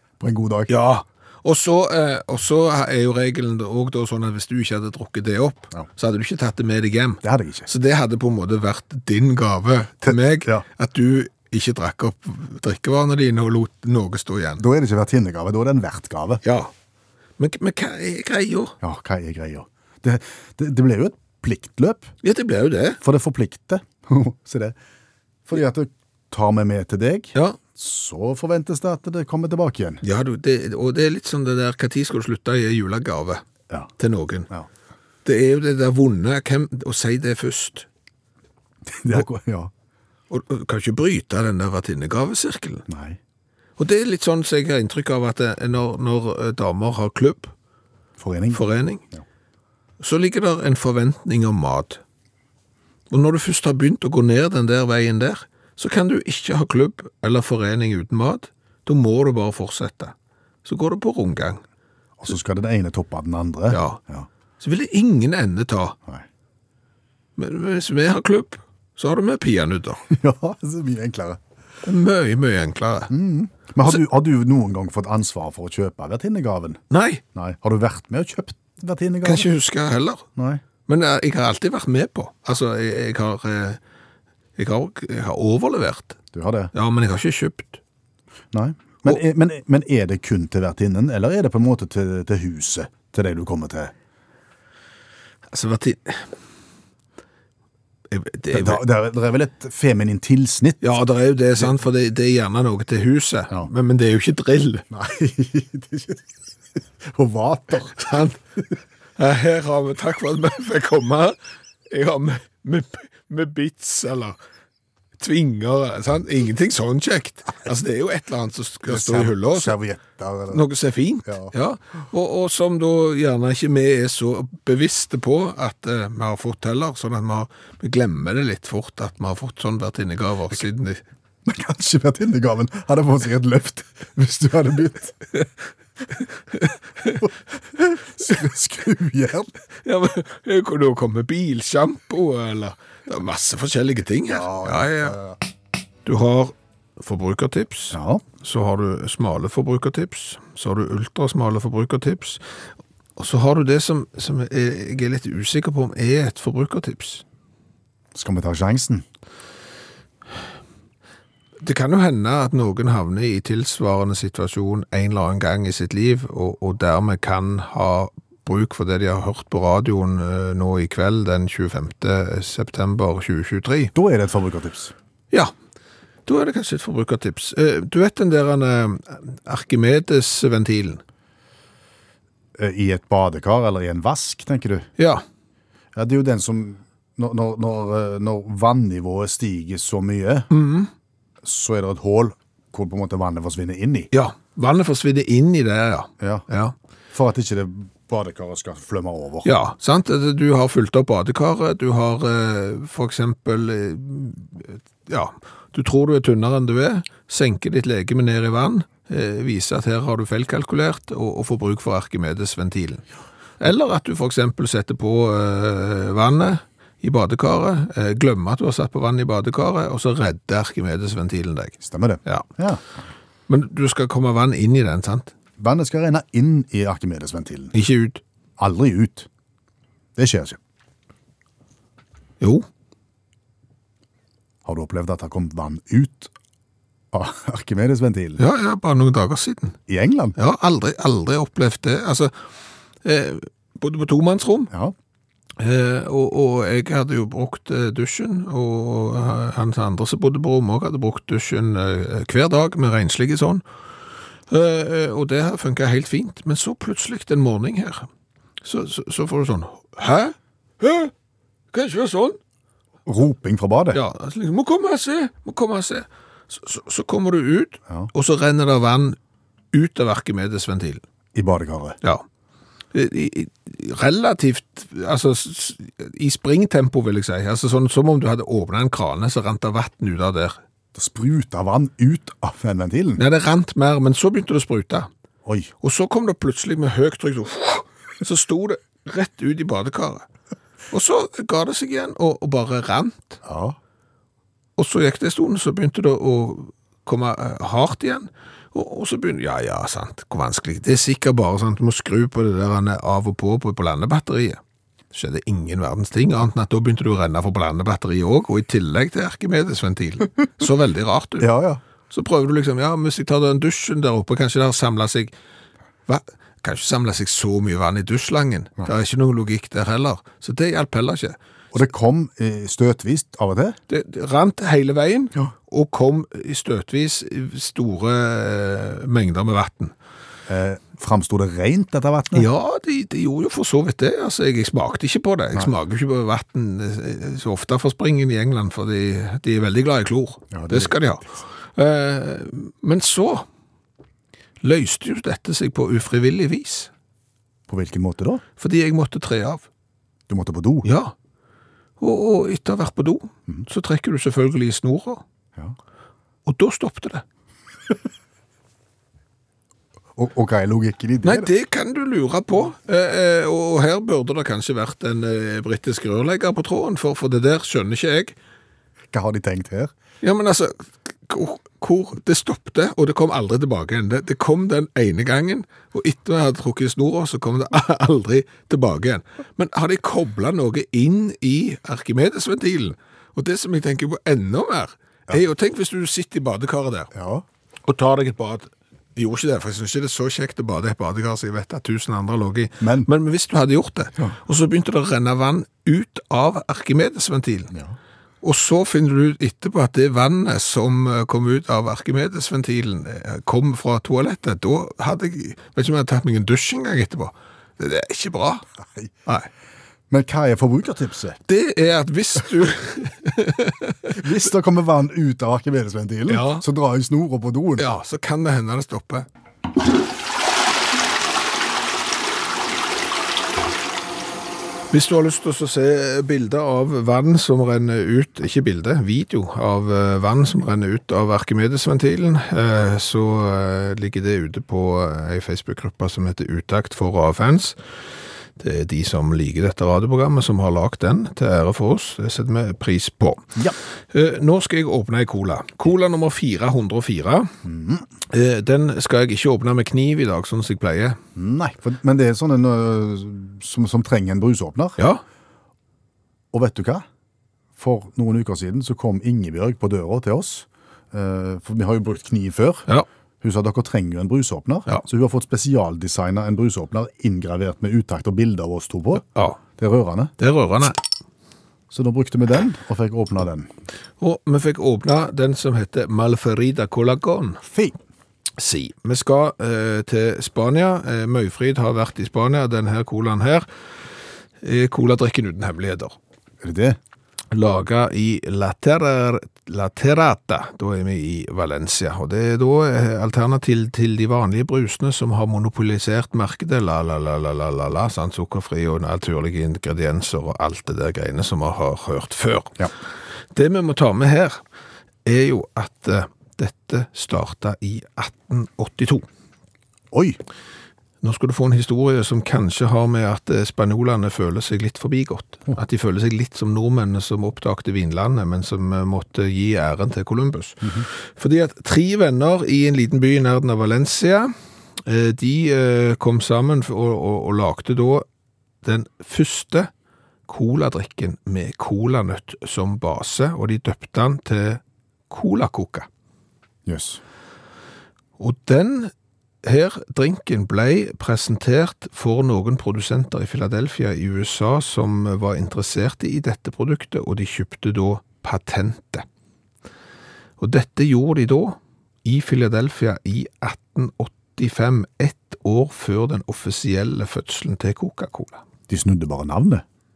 På en god dag. Ja. Og så, eh, og så er jo regelen òg sånn at hvis du ikke hadde drukket det opp, Ja. så hadde du ikke tatt det med deg hjem. Det hadde jeg ikke. Så det hadde på en måte vært din gave til meg, Ja. at du ikke drakk opp drikkevarene dine og lot noe stå igjen. Da er det ikke vertinnegave, da er det en vertgave. Ja. Men, men hva er greia? Ja, hva er greia? Det, det, det blir jo et pliktløp, Ja, det blir jo det. for det forplikter. Se det. Fordi at du tar meg med til deg, Ja, så forventes det at det kommer tilbake igjen. ja du, det, og det er litt sånn det der, tid skal du slutte å gi julegave Ja. til noen? ja. Det er jo det der vonde, hvem, å si det først. Det er, ja. Og, og kan ikke bryte den der vertinnegavesirkelen. Nei. Og det er litt sånn som jeg har inntrykk av at det, når, når eh, damer har klubb, Forening. forening, Ja. så ligger der en forventning om mat. Og når du først har begynt å gå ned den der veien der, så kan du ikke ha klubb eller forening uten mat. Da må du bare fortsette. Så går det på rundgang. Og så skal den ene toppe den andre. Ja. ja. Så vil det ingen ende ta. Nei. Men hvis vi har klubb, så har du med peanøtter. Ja, det er mye enklere. Er mye, mye enklere. Men har du, har du noen gang fått ansvar for å kjøpe vertinnegaven? Nei, Nei. Har du vært med og kjøpt vertinnegaven? kan ikke huske heller. Nei. Men eh, jeg har alltid vært med på. Altså, jeg, jeg, har, eh, jeg, har, jeg har overlevert. Du har det? Ja, men jeg har ikke kjøpt. Nei. Men, er- men, men er det kun til vertinnen, eller er det på en måte til, til huset? Til det du kommer til? Altså, vertinnen. Jeg, det, Det, er, det, er, er vel et feminint tilsnitt? ja, det er jo det, sant, for det, det er gjerne noe til huset. Ja. Men, men det er jo ikke drill. Nei, det er ikke Og vater. Sant? Her har vi, takk for at vi fikk komme. Jeg har med, med, med bits, eller tvinger sant? Ingenting sånn kjekt. Altså, det er jo et eller annet som skal stå i hylla. så- Servietter eller Noe som er fint. Ja. Ja. Og, og som da gjerne ikke vi er så bevisste på at eh, vi har fått heller, sånn at vi, har, vi glemmer det litt fort at vi har fått sånn vertinnegaver siden de Men kanskje vertinnegaven hadde fått seg et løft hvis du hadde begynt. Skru- Skrujern. Ja, men det kunne jo komme bilsjampo, eller Det er masse forskjellige ting her. Ja, ja, ja. Du har forbrukertips. Ja. Så har du smale forbrukertips. Så har du ultrasmale forbrukertips. Og så har du det som, som jeg er litt usikker på om er et forbrukertips. Skal vi ta sjansen? Det kan jo hende at noen havner i tilsvarende situasjon en eller annen gang i sitt liv, og, og dermed kan ha bruk for det de har hørt på radioen eh, nå i kveld, den 25. september 2023. Da er det et forbrukertips. Ja, da er det kanskje et forbrukertips. Eh, Du vet den der eh, Arkimedes-ventilen? I et badekar eller i en vask, tenker du? Ja, Ja, Det er jo den som Når, når, når, vannivået stiger så mye, så er det et hull hvor på en måte vannet forsvinner inn i. ja. Vannet forsvinner inn i det, ja. Ja. Ja, For at ikke det badekaret skal flømme over. ja sant? Du har fulgt opp badekaret, du har f.eks. for eksempel, eh, ja, du tror du er tynnere enn du er, senker ditt legeme ned i vann, eh, viser at her har du feilkalkulert, og, og får bruk for Arkimedes-ventilen. Eller at du eksempel setter på eh, vannet i badekaret, eh, glemmer at du har satt på vann i badekaret, og så redder Arkimedes-ventilen deg. Stemmer det? Ja. Ja. Men du skal komme vann inn i den, sant? Vannet skal renne inn i Arkimedes-ventilen. Ikke ut. Aldri ut. Det skjer ikke. Jo. Har du opplevd at det har kommet vann ut av Arkimedes-ventilen? Ja, ja, bare noen dager siden. I England? Ja, aldri, aldri opplevd det. Altså, eh, bodde på tomannsrom, Ja. eh, og, og jeg hadde jo brukt eh, dusjen, og han andre som bodde på rommet også hadde brukt dusjen eh, hver dag med renslige sånn. Eh, og det funket helt fint. Men så plutselig en morgen her, så, så, så får du sånn, Hæ? Hæ? Kan ikke være sånn? Roping fra badet? Ja, altså, liksom, må komme og se, må komme og se. Så, så, så kommer du ut, Ja. og så renner det vann ut av Arkimedes-ventilen. I badekaret? Ja. I, i, relativt, altså i springtempo vil jeg si. Altså sånn som om du hadde åpnet en krane, så rant det vann ut av der. Det spruta vann ut av den ventilen? Nei, det rant mer, men så begynte det å sprute. Oi. Og så kom det plutselig med høyt trykk, så, så sto det rett ut i badekaret. Og så ga det seg igjen, og, og bare rant. Ja. Og så gikk det en stund, så begynte det å komme eh, hardt igjen. Og, og så begynte, ja, ja, sant, hvor vanskelig. Det er sikkert bare sånn at du må skru på det der er av og på på, på landebatteriet. Det skjedde ingen verdens ting, annet enn at da begynte du å renne for landebatteriet òg, og i tillegg til Erkemedes-ventilen. Så veldig rart ut. Ja, ja. Så prøver du liksom, ja, hvis jeg tar den dusjen der oppe, kanskje der samla seg Hva? Kanskje samla seg så mye vann i dusjslangen. Det er ikke noen logikk der heller. Så det hjalp heller ikke. Og det kom eh, støtvis av og til? Det, det rant hele veien, Ja. og kom støtvis store eh, mengder med vann. Eh, Framsto det rent, dette vannet? Ja, de, de gjorde jo for så vidt det. Altså, jeg, jeg smakte ikke på det. Jeg smaker jo ikke på vann så ofte for springen i England, for de, de er veldig glad i klor. Ja, det det, skal de ha. Eh, men så løste jo dette seg på ufrivillig vis, På hvilken måte da? fordi jeg måtte tre av. Du måtte på do? Ja. Og, og etter å ha vært på do, så trekker du selvfølgelig i snora, Ja. og da stoppet det. Og, og hva er logikken i det? Nei, det kan du lure på. Eh, eh, og her burde det kanskje vært en eh, britisk rørlegger på tråden, for, for det der skjønner ikke jeg. Hva har de tenkt her? Ja, men altså, hvor, hvor det stoppte, og det kom aldri tilbake igjen. Det, det kom den ene gangen, og etter at jeg hadde trukket i snora, så kom det aldri tilbake igjen. Men har de koblet noe inn i Arkimedes-ventilen? Og det som jeg tenker på enda mer, er jo, tenk hvis du sitter i badekaret der, Ja. og tar deg et bad. Jeg gjorde ikke det, for jeg synes ikke det er så kjekt å bade i et badekar, som jeg vet at tusen andre lå i. Men- Men hvis du hadde gjort det, og så begynte det å renne vann ut av Arkimedes-ventilen, og så finner du ut etterpå at det vannet som eh, kom ut av Arkimedes-ventilen eh, kom fra toalettet, da hadde jeg, vet ikke om jeg hadde tatt meg en dusj en gang etterpå. Det, det er ikke bra. Nei. Nei. Men hva er forbrukertipset? Det er at hvis du Hvis det kommer vann ut av arkiveringsventilen, Ja. så drar jeg snora på doen. Ja, så kan det hende det stopper. Hvis du har lyst til å se bilder av vann som renner ut, ikke bilde, video av eh, vann som renner ut av Arkimedes-ventilen, eh, så eh, ligger det ute på ei Facebook-gruppe som heter Utakt for A-fans. Det er de som liker dette radioprogrammet som har lagd den, til ære for oss. Det setter vi pris på. Ja. Eh, Nå skal jeg åpne ei cola. Cola nummer 404. Mm. Den skal jeg ikke åpne med kniv i dag, sånn som jeg pleier. Nei, for, men det er sånn en, som, som trenger en brusåpner. Ja, Og vet du hva? For noen uker siden så kom Ingebjørg på døra til oss. Eh, for vi har jo brukt kniv før. ja. Hun sa dere trenger jo en brusåpner. Ja. Så hun har fått spesialdesigna en brusåpner inngravert med uttakt og bilde av oss to på. ja. Det er rørende. Det er rørende. Så da brukte vi den, og fikk åpna den. Og vi fikk åpna den som heter Malferida Colagon. Fy! Si. Vi skal eh, til Spania. Eh, Møyfrid har vært i Spania. Denne colaen her er coladrikken uten hemmeligheter. Er det det? Laga i La, Terra, La Terrata, da er vi i Valencia. Og det er da eh, alternativ til de vanlige brusene som har monopolisert markedet, la la la la la la, la sant? sukkerfri og naturlige ingredienser og alt det der greiene som vi har hørt før. Ja. Det vi må ta med her, er jo at uh, dette starta i 1882. Oi! Nå skal du få en historie som kanskje har med at eh, spanjolene føler seg litt forbigått. At de føler seg litt som nordmennene som oppdagte Vinlandet, men som eh, måtte gi æren til Columbus. Fordi at tre venner i en liten by i nærheten av Valencia, eh, de kom sammen og, og, og lagde da den første coladrikken med colanøtt som base, og de døpte den til Cola Coca. Yes. Og den her drinken ble presentert for noen produsenter i Philadelphia i USA som var interesserte i dette produktet, og de kjøpte da patentet. Og dette gjorde de da i Philadelphia i 1885, ett år før den offisielle fødselen til Coca-Cola. De snudde bare navnet.